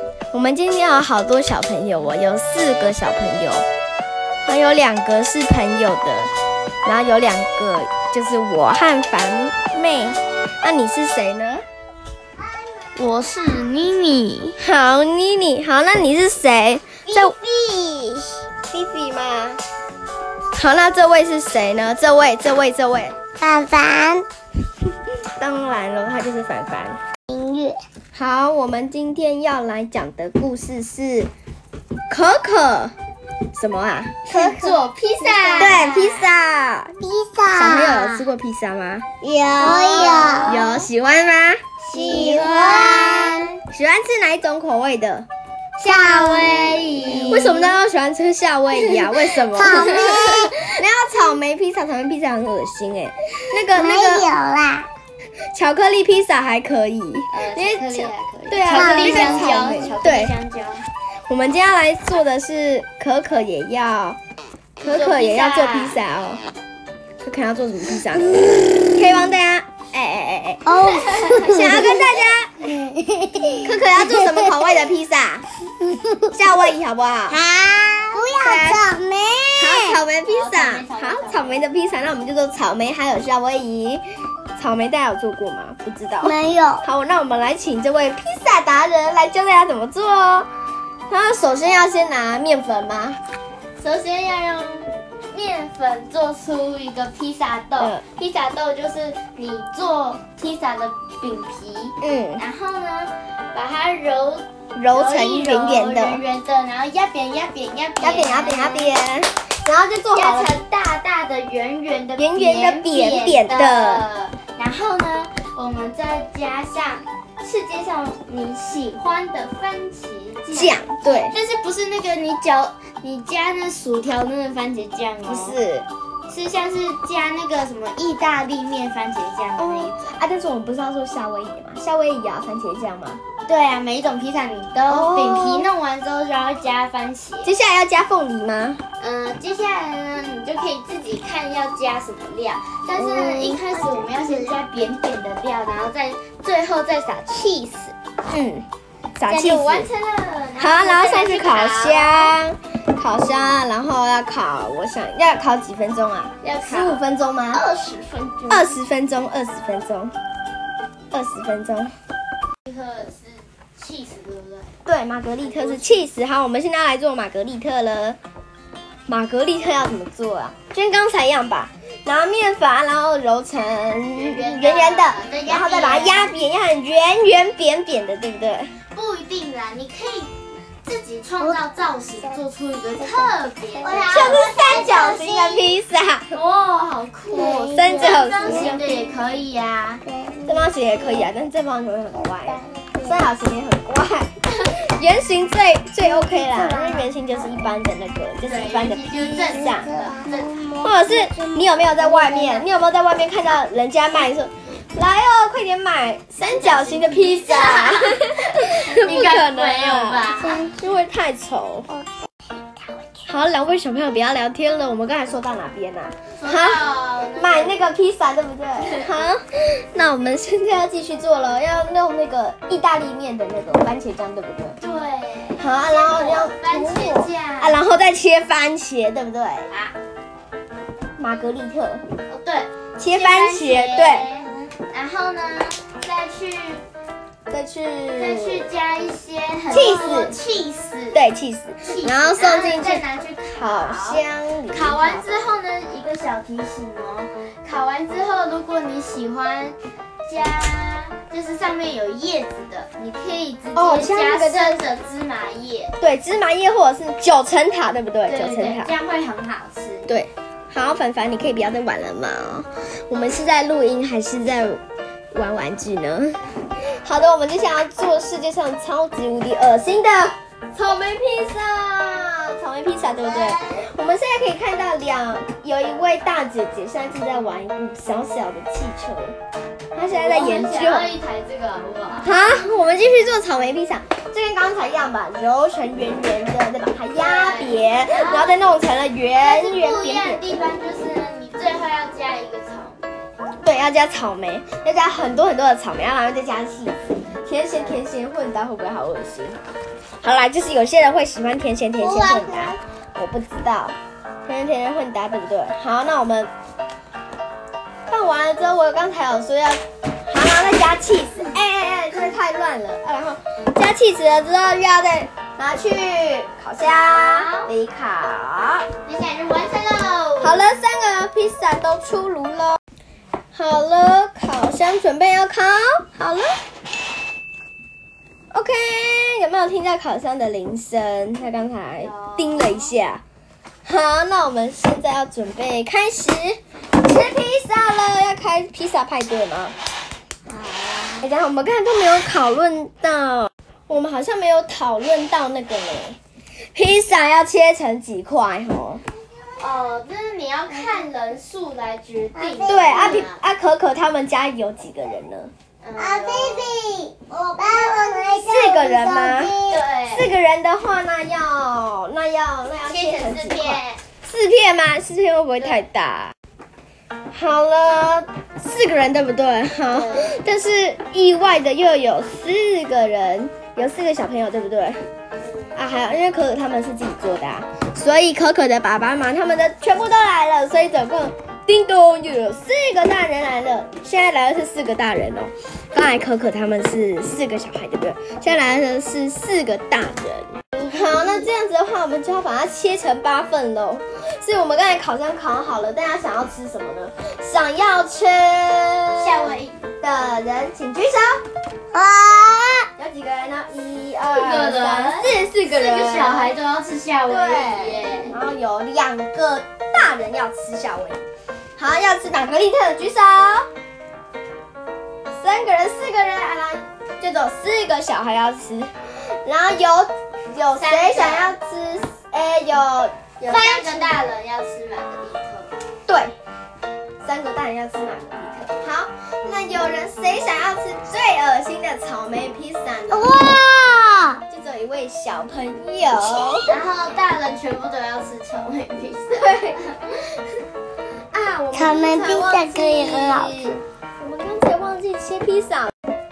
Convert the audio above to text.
我们今天有好多小朋友哦，我有四个小朋友，还有两个是朋友的，然后有两个就是我和凡妹。那你是谁呢？我是妮妮，好，妮妮，好，那你是谁？这比菲菲吗？好，那这位是谁呢？这位，这位，这位，凡凡当然了，他就是凡凡。音乐，好，我们今天要来讲的故事是可可什么啊？可可做披萨对，披萨。披小萨朋友有吃过披萨吗？有有有，喜欢吗？喜欢喜欢吃哪一种口味的？夏威夷为什么大家都喜欢吃夏威夷 啊？为什么？嗯草 莓没有草莓披萨，草莓披萨很恶心哎、那个没那有个啦？巧克力披萨还可以，因为巧对啊，巧克力那个香蕉草莓巧克力对，香蕉，我们今天要来做的是可可也要，可可也要做披萨哦。可可要做什么披萨呢？ 可以帮大家，哎哎哎哎， 哦，想要跟大家， 可可要做什么口味的披 萨？夏威夷好不好？好，不要草莓，好，草莓披萨，草莓草莓好，草莓的披萨，那我们就做草莓还有夏威夷。草莓大家有做过吗？不知道。没有，好，那我们来请这位披萨达人来教大家怎么做哦。他首先要先拿面粉吗？首先要用面粉做出一个披萨豆嗯，披萨豆就是你做披萨的饼皮，嗯，然后呢，把它揉揉成圆圆的，圆圆的，然后压扁压扁压扁压扁压扁压，扁，然后就做好压了。成大大的圆圆的圆圆的扁扁的的，然后呢，我们再加上世界上你喜欢的番茄酱酱。对，但是不是那个你搅你加那薯条那个番茄酱哦？不，是是像是加那个什么意大利面番茄酱的那一种。啊，但是我们不是要做夏威夷吗？夏威夷啊，番茄酱吗？对啊，每一种披萨你哦都饼皮弄完之后，然后加番茄。接下来要加凤梨吗？嗯、接下来呢，你就可以自己看要加什么料。但是呢嗯一开始我们要先加扁扁的料，然后再最后再撒 cheese，嗯，这撒样气就子。完成了。好，然后再上拿去烤，箱，烤箱，然后要烤，我想要烤几分钟啊？要十五烤分钟吗？二十分钟。二十分钟，二十分钟，二十分钟。和是 cheese 对不对？对，玛格丽特是 cheese。好，我们现在要来做玛格丽特了。玛格丽特要怎么做啊？就跟刚才一样吧，拿面粉，啊然后揉成圆圆的圆的再压，扁然后再把它压扁，压很圆圆扁扁的，对不对？不一定啦，你可以自己创造造型，做出一个特别哦的。就是三角形的披萨，哇，好酷哦！三角正形形的也可以啊呀、正方形也可以啊，但是正方形会很怪，三角形也很怪。 圆形最最 OK 啦，因为圆形就是一般的那个，就是一般的披就是正萨常。的，正或者是你有没有在外面？嗯你有没有在外面看到人家卖说，来哦，快点买三角形的披萨？不 应可该能没有啊，吧？因为太丑。好，两位小朋友不要聊天了，我们刚才说到哪边啊？好，好，买那个披萨对不 对？好，那我们现在要继续做了，要弄那个意大利面的那个番茄酱对不对？对，好，啊然后要哦番茄啊，酱然后再切番茄对不对？啊，玛格丽特哦对，切番茄对。对，然后呢，再去再去再去加一些很 Cheese 多 cheese，对气死， cheese，然后送进去啊再拿去烤箱里烤完之后呢，一个小提醒哦，烤完之后，如果你喜欢加，就是上面有叶子的，你可以直哦接像那个加生的芝麻叶，对芝麻叶或者是九层塔，对不对？对九对层对，这塔样会很好吃。对。好，凡凡，你可以不要再玩了嘛、我们是在录音还是在玩玩具呢？好的，我们接下来要做世界上超级无敌恶心的草莓披萨，草莓披萨对不对？我们现在可以看到两有一位大姐姐现在正在玩一部小小的气球，她现在在研我很想要究。一台这个好不好？好，我们继续做草莓披萨，就跟刚才一样吧，揉成圆圆的，再把它压扁，然后再弄成了圆但是圆不一扁样的扁。地方就是，你最后要加一个草莓，对，对，要加草莓，要加很多很多的草莓，然后再加气，甜咸甜咸混搭会不会好恶心？好啦，就是有些人会喜欢甜咸甜咸混搭，我不知道，甜咸甜咸混搭对不对？好，那我们放完了之后，我刚才有说要，好，然后再加气死，哎哎哎，真的太乱了，啊然后加气死了之后，又要再拿去烤箱里烤。接下来就完成喽。好了，三个披萨都出炉喽。好了，烤箱准备要烤好了。OK，有没有听到烤箱的铃声？它刚才叮了一下。好，那我们现在要准备开始吃披萨了。要开披萨派对吗？哎、等一下我们刚才都没有讨论到，我们好像没有讨论到那个呢。披萨要切成几块哦？哦，就是你要看人数来决定。对，啊阿皮阿可可他们家有几个人呢？嗯啊，baby，我帮我拿一下四个人我吗的手机四对，个人的话，那要那要那要切切成成四几片片？。四片吗？四片会不会太大？好了，四个人对不对？好，但是意外的又有四个人，有四个小朋友对不对？啊，还有因为可可他们是自己做的、啊，所以可可的爸爸妈妈他们的全部都来了，所以总共叮咚又有四个大人来了。现在来的是四个大人哦，刚才可可他们是四个小孩对不对？现在来的是四个大人。好，那这样子的话，我们就要把它切成八份喽。所以我们刚才烤箱烤好了，大家想要吃什么呢？想要吃夏夏威夷的人请举手。我有几个人呢？一二个人三四，四个四人。个小孩都要吃夏威夷对，耶。然后有两个大人要吃夏威夷。好，要吃玛格丽特的举手。三个人，四个人，啊，然后就只有四个小孩要吃。然后有有谁想要吃？哎，有有三个大人要吃玛格丽特，对，三个大人要吃玛格丽特。好，那有人谁想要吃最恶心的草莓披萨呢？哦哇，就只有一位小朋友。然后大人全部都要吃草莓披萨。对。 啊，我们草莓披萨刚才忘记可以很好吃。我们刚才忘记切披萨，